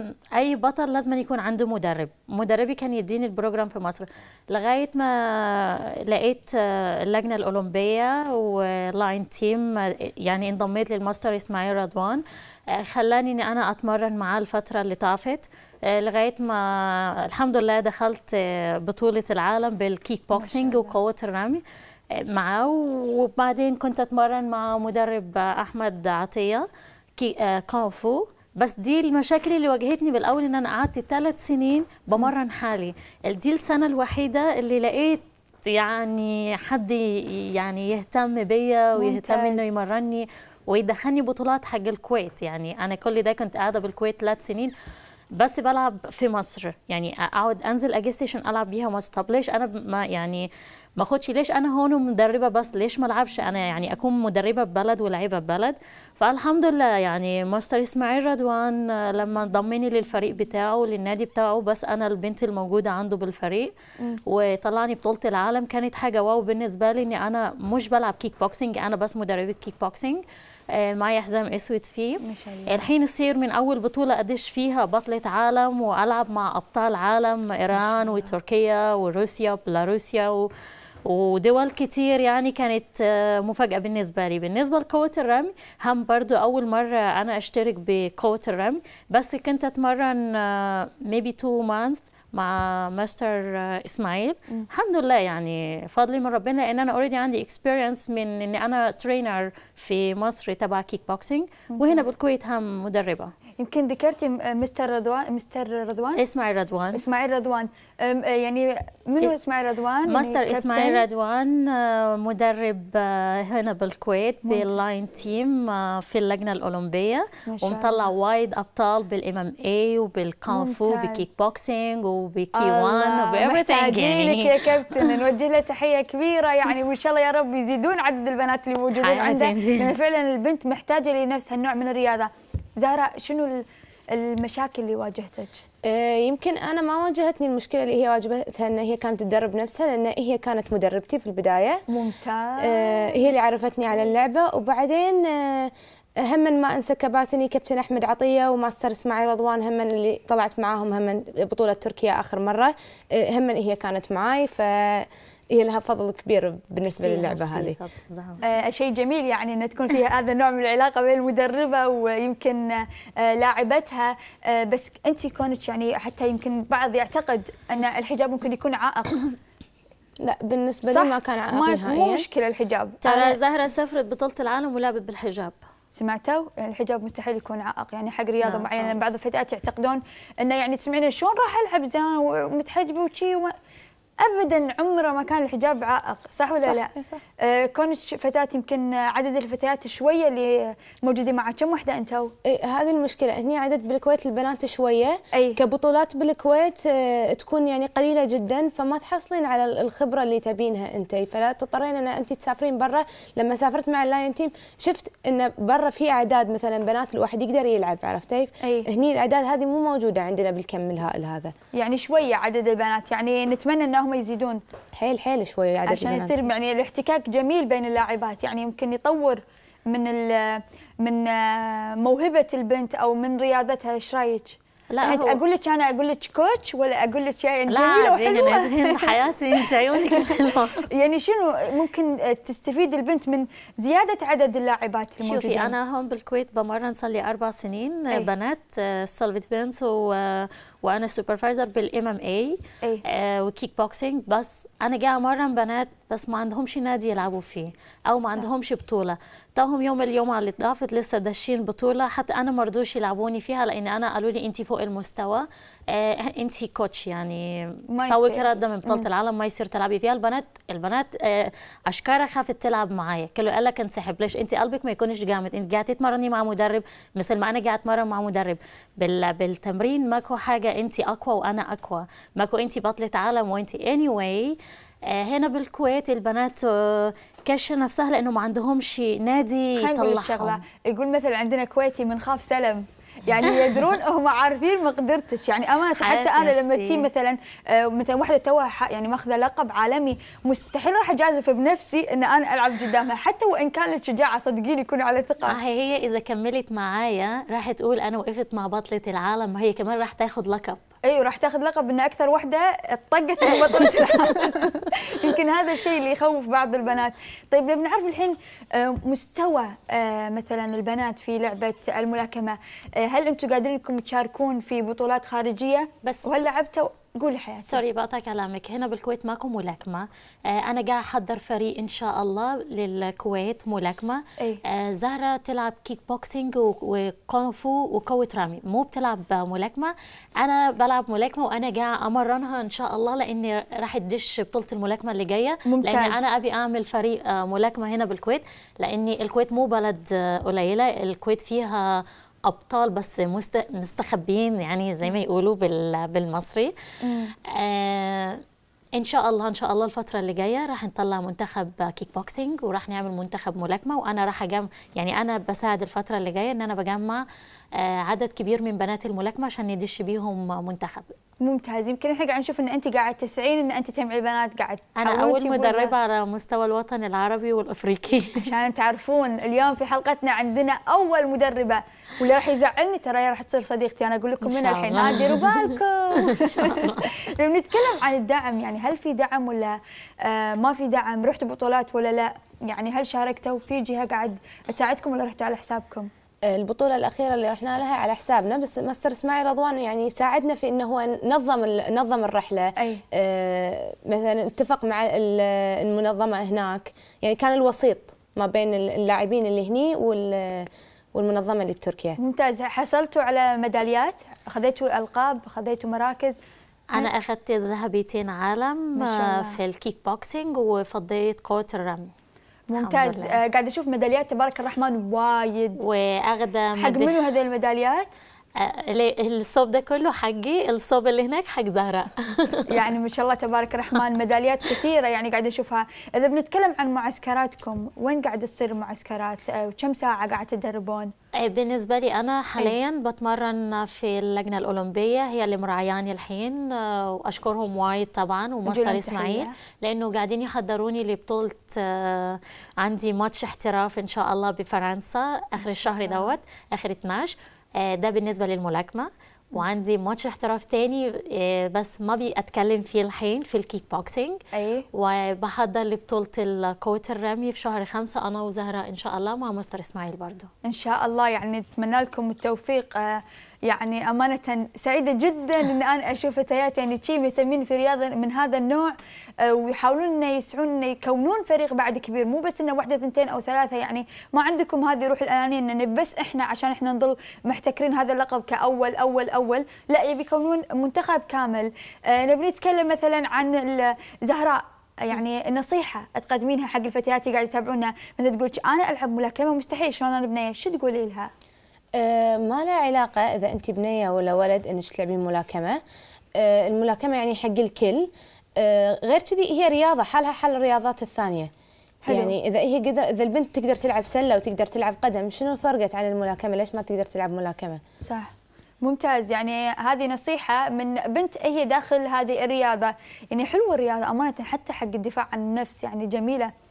أي بطل لازم يكون عنده مدرب. مدربي كان يديني البروجرام في مصر. لغاية ما لقيت اللجنة الأولمبية ولاين تيم يعني انضميت للماستر إسماعيل رضوان آه، خلاني إني أنا أتمرن معاه الفترة اللي طافت. لغاية ما الحمد لله دخلت آه، بطولة العالم بالكيك بوكسينج الله. وقوة الرمي آه، معاه. وبعدين كنت أتمرن مع مدرب آه، أحمد عطية كي آه، كونغ فو. بس دي المشاكل اللي واجهتني بالأول إن أنا قعدت ثلاث سنين بمرن حالي. دي السنة الوحيدة اللي لقيت يعني حد يعني يهتم بيا ويهتم. إنه يمرني ويدخلني بطولات حق الكويت. يعني أنا كل ده كنت قاعدة بالكويت ثلاث سنين. بس بلعب في مصر. يعني أقعد أنزل أجي ستيشن ألعب بيها مصر طب ليش أنا ما يعني ما أخدش ليش أنا هون مدربة بس؟ ليش ما ألعبش أنا؟ يعني أكون مدربة ببلد ولاعيبه ببلد. فالحمد لله يعني ماستر إسماعيل رضوان آه، لما ضمني للفريق بتاعه للنادي بتاعه بس أنا البنت الموجودة عنده بالفريق. وطلعني بطولة العالم. كانت حاجة واو بالنسبة لي إني أنا مش بلعب كيك بوكسينج أنا بس مدربة كيك بوكسينج آه، معي حزام أسود فيه. الحين يصير من أول بطولة أدش فيها بطلة عالم وألعب مع أبطال عالم إيران وتركيا وروسيا وبيلاروسيا و ودول كتير يعني كانت آه، مفاجأة بالنسبة لي. بالنسبة لقوة الرمي هم برضو أول مرة أنا أشترك بقوة الرمي بس كنت أتمرن آه، maybe two months مع ماستر إسماعيل. الحمد لله يعني فضلي من ربنا إن أنا اوريدي عندي اكسبيرينس من إن أنا ترينر في مصر تبع كيك بوكسينج وهنا بالكويت هم مدربة. يمكن ذكرتي م- مستر رضوان مستر رضوان إسماعيل رضوان إسماعيل رضوان أم، يعني منو إس- إسماعيل رضوان يعني ماستر كابتن؟ إسماعيل رضوان آه، مدرب آه، هنا بالكويت. باللاين تيم آه، في اللجنة الأولمبية ومطلع. وايد أبطال بالإم إم اي وبالكونفو. بكيك بوكسينج وبكي 1 وبايفريثينج يعني يا كابتن نوجه له تحية كبيرة يعني وإن شاء الله يا رب يزيدون عدد البنات اللي موجودين حياتي عنده انتي. لأن فعلا البنت محتاجة لنفس هالنوع من الرياضة زهره شنو ال- المشاكل اللي واجهتك؟ آه، يمكن أنا ما واجهتني المشكلة اللي هي واجهتها إن هي كانت تدرب نفسها لأن هي كانت مدربتي في البداية. ممتاز. آه، هي اللي عرفتني على اللعبة. وبعدين آه، هم ما انسى كباتني كابتن أحمد عطية وماستر إسماعيل رضوان هم اللي طلعت معاهم هم بطولة تركيا آخر مرة. هم هي كانت معاي. فهي لها فضل كبير بالنسبة للعبة هذه. آه شيء جميل يعني إن تكون فيها هذا النوع من العلاقة بين المدربة ويمكن آه لاعبتها. آه بس أنت كونك يعني حتى يمكن بعض يعتقد أن الحجاب ممكن يكون عائق. لا بالنسبة صح؟ لي ما كان عائق ما مو نهائيا مشكلة الحجاب. ترى زهرة سافرت بطولة العالم ولعبت بالحجاب. سمعتوا؟ يعني الحجاب مستحيل يكون عائق يعني حق رياضة معينة. بعض الفتيات يعتقدون إنه يعني تسمعين شلون راح ألعب زين ومتحجبة وشي وما ابدا عمره ما كان الحجاب عائق صح ولا صح، لا؟ صح. آه كونك فتاة يمكن عدد الفتيات شوية اللي موجودين معك كم وحدة أنتوا؟ إيه هذه المشكلة هني عدد بالكويت البنات شوية أي. كبطولات بالكويت آه، تكون يعني قليلة جدا فما تحصلين على ال- الخبرة اللي تبينها أنت فلا تضطرين إن أنت تسافرين برا لما سافرت مع اللاين تيم شفت إن برا في أعداد مثلا بنات الواحد يقدر يلعب عرفتي؟ أي. هني الأعداد هذه مو موجودة عندنا بالكم الهائل هذا يعني شوية عدد البنات يعني نتمنى إنهم يزيدون حيل حيل شوية عدد عشان. يصير يعني الاحتكاك جميل بين اللاعبات يعني يمكن يطور من من آه، موهبة البنت أو من رياضتها إيش رأيك؟ لا، يعني أقول لك أنا أقول لك كوتش ولا أقول لك يعني لا جميله عادي، وحلوه هن حياتي أنت عيونك الحلوه يعني شنو ممكن تستفيد البنت من زيادة عدد اللاعبات الموجودين؟ شوفي أنا هون بالكويت بمرن صار لي أربع سنين أي. بنات سلفيت بنس و... وأنا سوبرفايزر بالام ام اي. وكيك بوكسينج بس أنا قاعدة امرن بنات بس ما عندهمش نادي يلعبوا فيه أو ما عندهمش بطولة. توهم يوم اليوم اللي طافت لسه داشين بطولة حتى أنا ما رضوش يلعبوني فيها لأن أنا قالوا لي انت فوق المستوى. آه انت كوتش يعني يصير. رده من بطولة العالم ما يصير تلعبي فيها. البنات البنات آه أشكارها خافت تلعب معايا. كله قال لك انسحب. ليش؟ انت قلبك ما يكونش جامد. انت قاعدة تتمرني مع مدرب مثل ما أنا قاعدة أتمرن مع مدرب. بال بالتمرين ماكو حاجة. انت أقوى وأنا أقوى. ماكو انت بطلة عالم. وانت اني anyway آه هنا بالكويت البنات آه كشة نفسها لأنه ما عندهمش نادي لك شغلة. يقول مثل عندنا كويتي من خاف سلم. يعني يدرون هم عارفين مقدرتك يعني امانه حتى أنا لما. تجي مثلا آه، مثلا واحدة توها يعني ماخذة لقب عالمي مستحيل راح أجازف بنفسي إن أنا ألعب قدامها. حتى وإن كان الشجاعة صدقيني يكون على آه ثقه هي إذا كملت معايا راح تقول أنا وقفت مع بطلة العالم هي كمان راح تاخذ لقب. أيوه راح تاخذ لقب إن أكثر واحدة طقت ببطله العالم. يمكن هذا الشيء اللي يخوف بعض البنات. طيب نبي نعرف الحين آه، مستوى آه، مثلا البنات في لعبة الملاكمة آه، هل أنتم قادرين إنكم تشاركون في بطولات خارجية؟ بس وهل لعبتوا؟ قولي حياتي سوري بقطع كلامك. هنا بالكويت ماكو ملاكمة. آه أنا قاعد أحضر فريق إن شاء الله للكويت ملاكمة. أي. آه زهرة تلعب كيك بوكسينج و- وكونغ فو وقوه رامي. مو بتلعب ملاكمة. أنا بلعب ملاكمة وأنا قاعد أمرنها إن شاء الله لأني راح تدش بطولة الملاكمة اللي جاية. ممتاز. لأن أنا أبي أعمل فريق آه ملاكمة هنا بالكويت. لأني الكويت مو بلد قليلة. الكويت فيها أبطال بس مست... مستخبيين يعني زي ما يقولوا بال... بالمصري. آه إن شاء الله إن شاء الله الفترة اللي جاية راح نطلع منتخب كيك بوكسينج وراح نعمل منتخب ملاكمة وأنا راح اجمع يعني أنا بساعد الفترة اللي جاية إن أنا بجمع آه، عدد كبير من بنات الملاكمة عشان ندش بيهم منتخب. ممتاز يمكن إحنا قاعد نشوف إن انت قاعد تسعين إن انت تجمعي بنات قاعد أنا أول مدربة على مستوى الوطن العربي والأفريقي. عشان تعرفون اليوم في حلقتنا عندنا أول مدربة. واللي راح يزعلني ترى راح تصير صديقتي. أنا أقول لكم من الحين. ديروا بالكم لما نتكلم عن الدعم يعني هل في دعم ولا آه ما في دعم؟ رحتوا بطولات ولا لا؟ يعني هل شاركتوا في جهة قاعد تساعدكم ولا رحتوا على حسابكم؟ البطولة الأخيرة اللي رحنا لها على حسابنا بس ماستر إسماعيل رضوان يعني ساعدنا في إنه هو نظم ال- نظم الرحلة. أي. آه مثلا اتفق مع ال- المنظمة هناك. يعني كان الوسيط ما بين اللاعبين اللي هني وال والمنظمة اللي بتركيا. ممتاز. حصلتوا على ميداليات؟ خذيتوا ألقاب؟ خذيتوا مراكز؟ أنا أخذت ذهبيتين عالم آه،. في الكيك بوكسينج وفضيت قوه الرمي ممتاز. آه قاعد أشوف ميداليات تبارك الرحمن وايد. واخده حق منو هذه الميداليات؟ الصوب ده كله حقي الصوب اللي هناك حق زهراء. يعني ما شاء الله تبارك الرحمن ميداليات كثيرة يعني قاعدة أشوفها. إذا بنتكلم عن معسكراتكم وين قاعدة تصير المعسكرات آه، وكم ساعة قاعد تدربون؟ آه، بالنسبة لي أنا حاليا بتمرن في اللجنة الأولمبية هي اللي مراعياني الحين آه، وأشكرهم وايد طبعا إسماعيل تحية. لأنه قاعدين يحضروني لبطولة آه، عندي ماتش احتراف إن شاء الله بفرنسا آخر الشهر دوت آخر 12 آه، ده بالنسبة للملاكمة. وعندي ماتش احتراف تاني آه، بس ما بيتكلم فيه الحين في الكيك بوكسينج. أي. وبحضر لبطولة قوة الرمي في شهر خمسة أنا وزهراء إن شاء الله مع مستر إسماعيل برضو. إن شاء الله يعني نتمنى لكم التوفيق آه، يعني أمانة سعيدة جدا إن أنا أشوف فتيات يعني شي مهتمين في رياضة من هذا النوع آه، ويحاولون إنه يسعون إنه يكونون فريق بعد كبير مو بس إنه واحدة ثنتين أو ثلاثة يعني ما عندكم هذه روح الأنانية إن نبي بس إحنا عشان إحنا نضل محتكرين هذا اللقب كأول أول أول لا يبي يكونون منتخب كامل آه، نبي نتكلم مثلا عن زهراء يعني نصيحة تقدمينها حق الفتيات اللي قاعد يتابعونا مثلا تقول أنا ألعب ملاكمة مستحيل شلون أنا بنية شو تقولي لها؟ آه، ما له علاقة إذا أنت بنية ولا ولد إنك تلعبين ملاكمة. آه، الملاكمة يعني حق الكل. آه، غير كذي هي رياضة حالها حال الرياضات الثانية. حلو. يعني إذا هي قدر إذا البنت تقدر تلعب سلة وتقدر تلعب قدم شنو فرقت عن الملاكمة؟ ليش ما تقدر تلعب ملاكمة؟ صح. ممتاز. يعني هذه نصيحة من بنت هي داخل هذه الرياضة. يعني حلوة الرياضة أمانة حتى حق الدفاع عن النفس يعني جميلة.